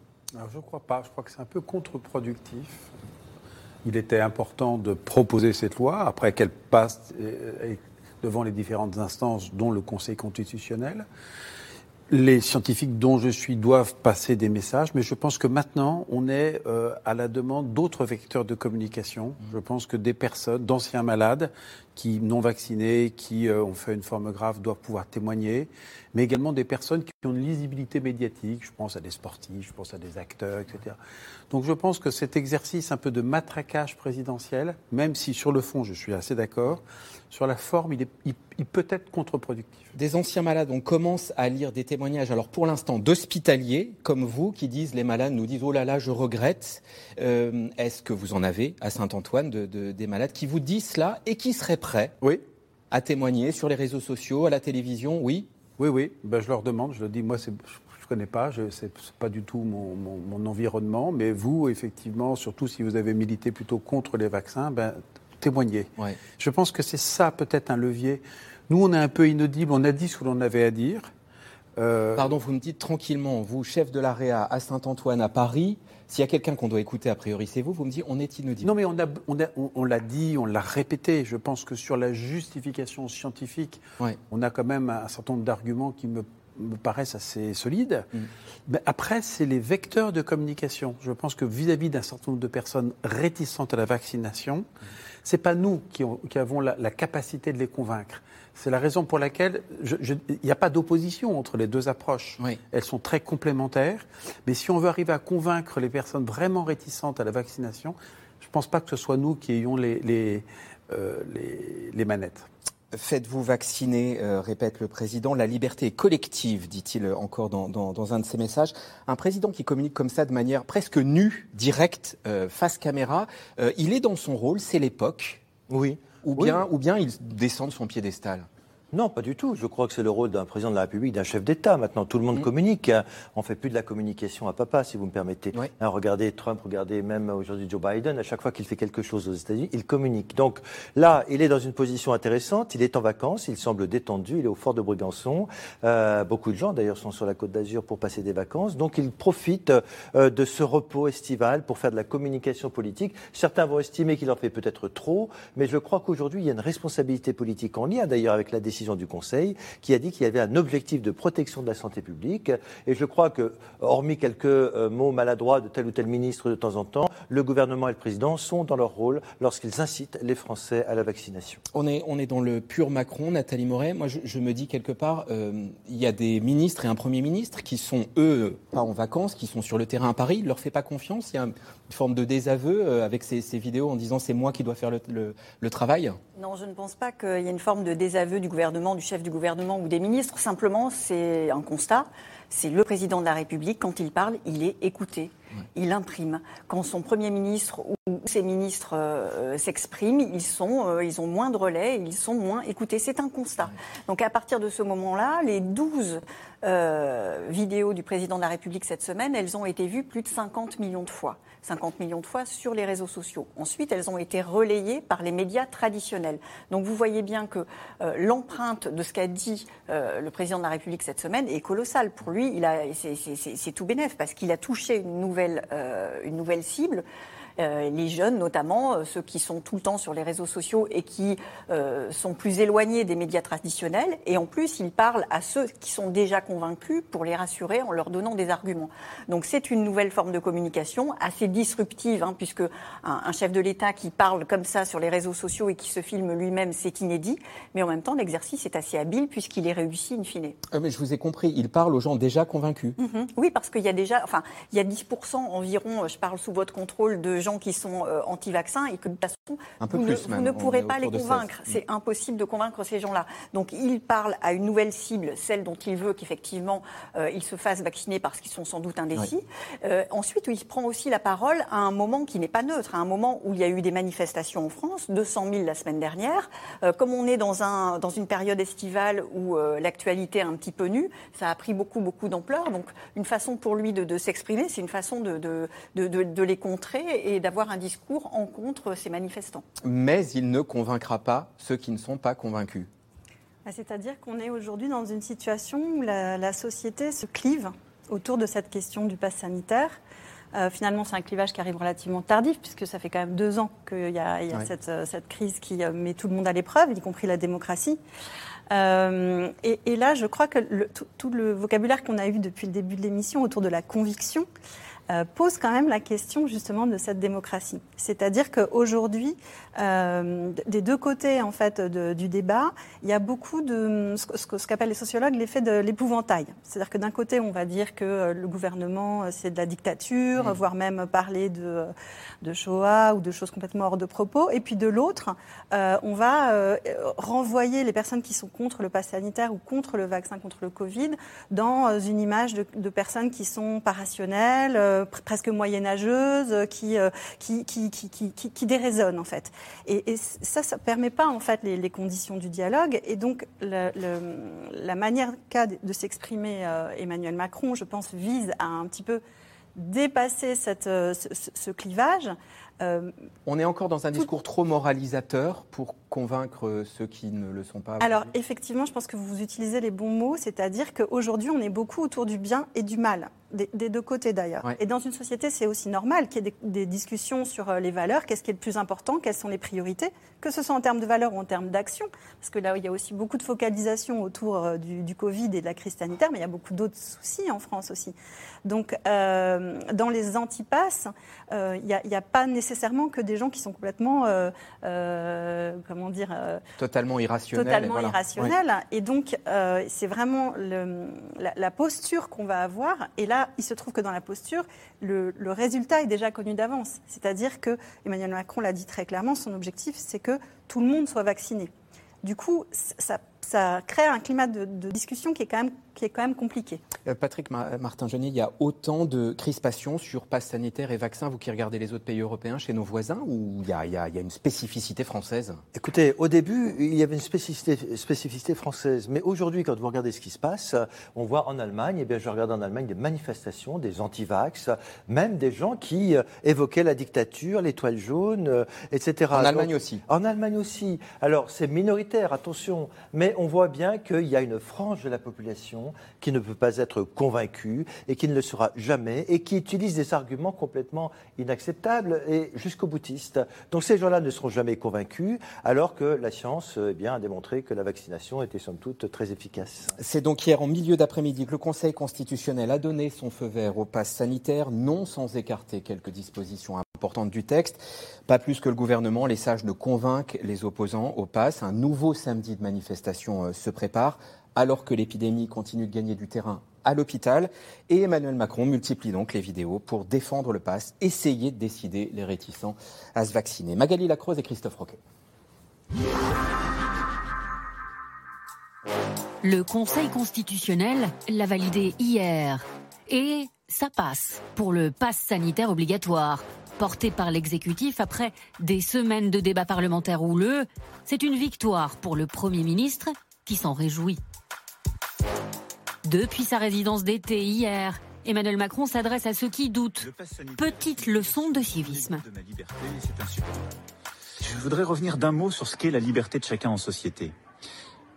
Je ne crois pas. Je crois que c'est un peu contre-productif il était important de proposer cette loi, après qu'elle passe euh, devant les différentes instances, dont le Conseil constitutionnel. Les scientifiques dont je suis doivent passer des messages, mais je pense que maintenant, on est euh, à la demande d'autres vecteurs de communication. Je pense que des personnes, d'anciens malades, qui non vaccinés, qui euh, ont fait une forme grave, doivent pouvoir témoigner, mais également des personnes qui ont une lisibilité médiatique. Je pense à des sportifs, je pense à des acteurs, etc. Donc je pense que cet exercice un peu de matraquage présidentiel, même si sur le fond je suis assez d'accord, sur la forme, il, est, il, peut être contre-productif. Des anciens malades, on commence à lire des témoignages, alors pour l'instant d'hospitaliers comme vous, qui disent, les malades nous disent, oh là là, je regrette. Euh, est-ce que vous en avez à Saint-Antoine de, des malades qui vous disent cela et qui seraient prêts oui. à témoigner sur les réseaux sociaux, à la télévision Oui Oui, oui. Ben, je leur demande, je leur dis, moi, c'est connais pas, ce n'est pas du tout mon, environnement, mais vous, effectivement, surtout si vous avez milité plutôt contre les vaccins, ben, témoignez. Je pense que c'est ça peut-être un levier. Nous, on est un peu inaudible, on a dit ce que l'on avait à dire. Euh, Pardon, vous me dites tranquillement, vous, chef de l'AREA à Saint-Antoine, à Paris, s'il y a quelqu'un qu'on doit écouter, a priori, c'est vous, vous me dites, on est inaudible. Non, mais on l'a on on, dit, on l'a répété. Je pense que sur la justification scientifique, on a quand même un certain nombre d'arguments qui me me paraissent assez solides. Mm. Mais après, c'est les vecteurs de communication. Je pense que vis-à-vis d'un certain nombre de personnes réticentes à la vaccination, mm. c'est pas nous qui, avons la, capacité de les convaincre. C'est la raison pour laquelle il n'y a pas d'opposition entre les deux approches. Elles sont très complémentaires. Mais si on veut arriver à convaincre les personnes vraiment réticentes à la vaccination, je ne pense pas que ce soit nous qui ayons les, les, euh, les manettes. Faites-vous vacciner, euh, répète le président. La liberté est collective, dit-il encore dans, un de ses messages. Un président qui communique comme ça de manière presque nue, directe, euh, face caméra, euh, il est dans son rôle, c'est l'époque. Oui. Ou bien, ou bien il descend de son piédestal. Non, pas du tout. Je crois que c'est le rôle d'un président de la République, d'un chef d'État. Maintenant, tout le monde mm. communique. Hein. On fait plus de la communication à papa, si vous me permettez. Hein, regardez Trump, regardez même aujourd'hui Joe Biden. À chaque fois qu'il fait quelque chose aux États-Unis, il communique. Donc là, il est dans une position intéressante. Il est en vacances. Il semble détendu. Il est au fort de Brégançon. Euh, beaucoup de gens, d'ailleurs, sont sur la Côte d'Azur pour passer des vacances. Donc, il profite euh, de ce repos estival pour faire de la communication politique. Certains vont estimer qu'il en fait peut-être trop, mais je crois qu'aujourd'hui, il y a une responsabilité politique en lien, d'ailleurs, avec la décision du Conseil qui a dit qu'il y avait un objectif de protection de la santé publique. Et je crois que, hormis quelques euh, mots maladroits de tel ou tel ministre de temps en temps, le gouvernement et le président sont dans leur rôle lorsqu'ils incitent les Français à la vaccination. On est, on est dans le pur Macron, Nathalie Moret. Moi, je, me dis quelque part, euh, il y a des ministres et un Premier ministre qui sont, eux, pas en vacances, qui sont sur le terrain à Paris. Il ne leur fait pas confiance. Une forme de désaveu euh, avec ces, vidéos en disant c'est moi qui dois faire le, le travail. Non, je ne pense pas qu'il y ait une forme de désaveu du gouvernement, du chef du gouvernement ou des ministres. Simplement, c'est un constat. C'est le président de la République, quand il parle, il est écouté. Il imprime. Quand son Premier ministre ou ses ministres euh, s'expriment, ils, sont, euh, ils ont moins de relais, ils sont moins écoutés. C'est un constat. Donc à partir de ce moment-là, les 12 euh, vidéos du président de la République cette semaine, elles ont été vues plus de 50 millions de fois. 50 millions de fois sur les réseaux sociaux. Ensuite, elles ont été relayées par les médias traditionnels. Donc vous voyez bien que euh, l'empreinte de ce qu'a dit euh, le président de la République cette semaine est colossale. Pour lui, c'est tout bénef parce qu'il a touché une nouvelle, une nouvelle cible. Euh, les jeunes notamment, euh, ceux qui sont tout le temps sur les réseaux sociaux et qui euh, sont plus éloignés des médias traditionnels. Et en plus, il parle à ceux qui sont déjà convaincus pour les rassurer en leur donnant des arguments. Donc c'est une nouvelle forme de communication assez disruptive, hein, puisque un, chef de l'État qui parle comme ça sur les réseaux sociaux et qui se filme lui-même, c'est inédit. Mais en même temps, l'exercice est assez habile puisqu'il est réussi in fine. mais je vous ai compris, il parle aux gens déjà convaincus. Mm-hmm. Oui, parce qu'il y a déjà, enfin, il y a 10% environ, je parle sous votre contrôle, de gens qui sont euh, anti-vaccins et que de toute façon, vous, ne, pourrez pas les convaincre. C'est impossible de convaincre ces gens-là. Donc il parle à une nouvelle cible, celle dont il veut qu'effectivement euh, ils se fassent vacciner parce qu'ils sont sans doute indécis. Euh, ensuite, il prend aussi la parole à un moment qui n'est pas neutre, à un moment où il y a eu des manifestations en France, 200 000 la semaine dernière. comme on est dans, un, dans une période estivale où l'actualité est un petit peu nue, ça a pris beaucoup, beaucoup d'ampleur. Donc une façon pour lui de, s'exprimer, c'est une façon de, de, de, de les contrer et d'avoir un discours en contre ces manifestants. Mais il ne convaincra pas ceux qui ne sont pas convaincus. Bah, c'est-à-dire qu'on est aujourd'hui dans une situation où la, société se clive autour de cette question du pass sanitaire. Euh, finalement, c'est un clivage qui arrive relativement tardif, puisque ça fait quand même deux ans qu'il y a, euh, cette, crise qui euh, met tout le monde à l'épreuve, y compris la démocratie. et, là, je crois que tout, tout, le vocabulaire qu'on a eu depuis le début de l'émission autour de la conviction, euh, pose quand même la question justement de cette démocratie. C'est-à-dire qu'aujourd'hui, euh, des deux côtés en fait du débat, il y a beaucoup de ce, qu'appellent les sociologues l'effet de l'épouvantail. C'est-à-dire que d'un côté, on va dire que euh, le gouvernement c'est de la dictature, mmh. voire même parler de, de Shoah ou de choses complètement hors de propos, et puis de l'autre, on va renvoyer les personnes qui sont contre le pass sanitaire ou contre le vaccin contre le Covid dans une image de, de personnes qui sont pas rationnelles presque moyenâgeuse euh, qui, qui, qui, qui, qui, déraisonne en fait. Et, ça, ça ne permet pas en fait les, conditions du dialogue. Et donc la, la manière qu'a de s'exprimer euh, Emmanuel Macron, je pense, vise à un petit peu dépasser cette, ce, clivage. On est encore dans un discours trop moralisateur pour convaincre ceux qui ne le sont pas Alors effectivement, je pense que vous utilisez les bons mots, c'est-à-dire qu'aujourd'hui, on est beaucoup autour du bien et du mal des, deux côtés d'ailleurs. Et dans une société, c'est aussi normal qu'il y ait des, discussions sur euh, les valeurs, qu'est-ce qui est le plus important, quelles sont les priorités, que ce soit en termes de valeurs ou en termes d'action, parce que là, il y a aussi beaucoup de focalisation autour euh, du, Covid et de la crise sanitaire, mais il y a beaucoup d'autres soucis en France aussi. Donc, euh, dans les antipasses, il n'y a, pas nécessairement que des gens qui sont complètement, comment dire, totalement irrationnels. Totalement irrationnels. Et donc, c'est vraiment le, la, la posture qu'on va avoir. Et là, il se trouve que dans la posture, le, résultat est déjà connu d'avance. C'est-à-dire que Emmanuel Macron l'a dit très clairement, son objectif, c'est que tout le monde soit vacciné. Du coup, ça, crée un climat de, discussion qui est quand même qui est quand même compliqué. Euh, Patrick Martin-Genier, il y a autant de crispations sur passe sanitaire et vaccins, vous qui regardez les autres pays européens, chez nos voisins, ou il y a, il y a, une spécificité française? Écoutez, au début, il y avait une spécificité, spécificité française, mais aujourd'hui, quand vous regardez ce qui se passe, on voit en Allemagne, et eh bien je regarde en Allemagne des manifestations, des anti-vax, même des gens qui euh, évoquaient la dictature, l'étoile jaune, euh, etc. En Allemagne aussi En Allemagne aussi. Alors c'est minoritaire, attention, mais on voit bien qu'il y a une frange de la population qui ne peut pas être convaincue et qui ne le sera jamais et qui utilise des arguments complètement inacceptables et jusqu'au boutiste. Donc ces gens-là ne seront jamais convaincus alors que la science eh bien, a démontré que la vaccination était somme toute très efficace. C'est donc hier en milieu d'après-midi que le Conseil constitutionnel a donné son feu vert au pass sanitaire, non sans écarter quelques dispositions importantes du texte. Pas plus que le gouvernement, les sages ne convainquent les opposants au pass. Un nouveau samedi de manifestation euh, se prépare alors que l'épidémie continue de gagner du terrain à l'hôpital. Et Emmanuel Macron multiplie donc les vidéos pour défendre le pass, essayer de décider les réticents à se vacciner. Magali Lacroze et Christophe Roquet. Le Conseil constitutionnel l'a validé hier. Et ça passe pour le pass sanitaire obligatoire. Porté par l'exécutif après des semaines de débats parlementaires houleux, c'est une victoire pour le Premier ministre qui s'en réjouit. Depuis sa résidence d'été hier, Emmanuel Macron s'adresse à ceux qui doutent. Petite leçon de civisme. Je voudrais revenir d'un mot sur ce qu'est la liberté de chacun en société.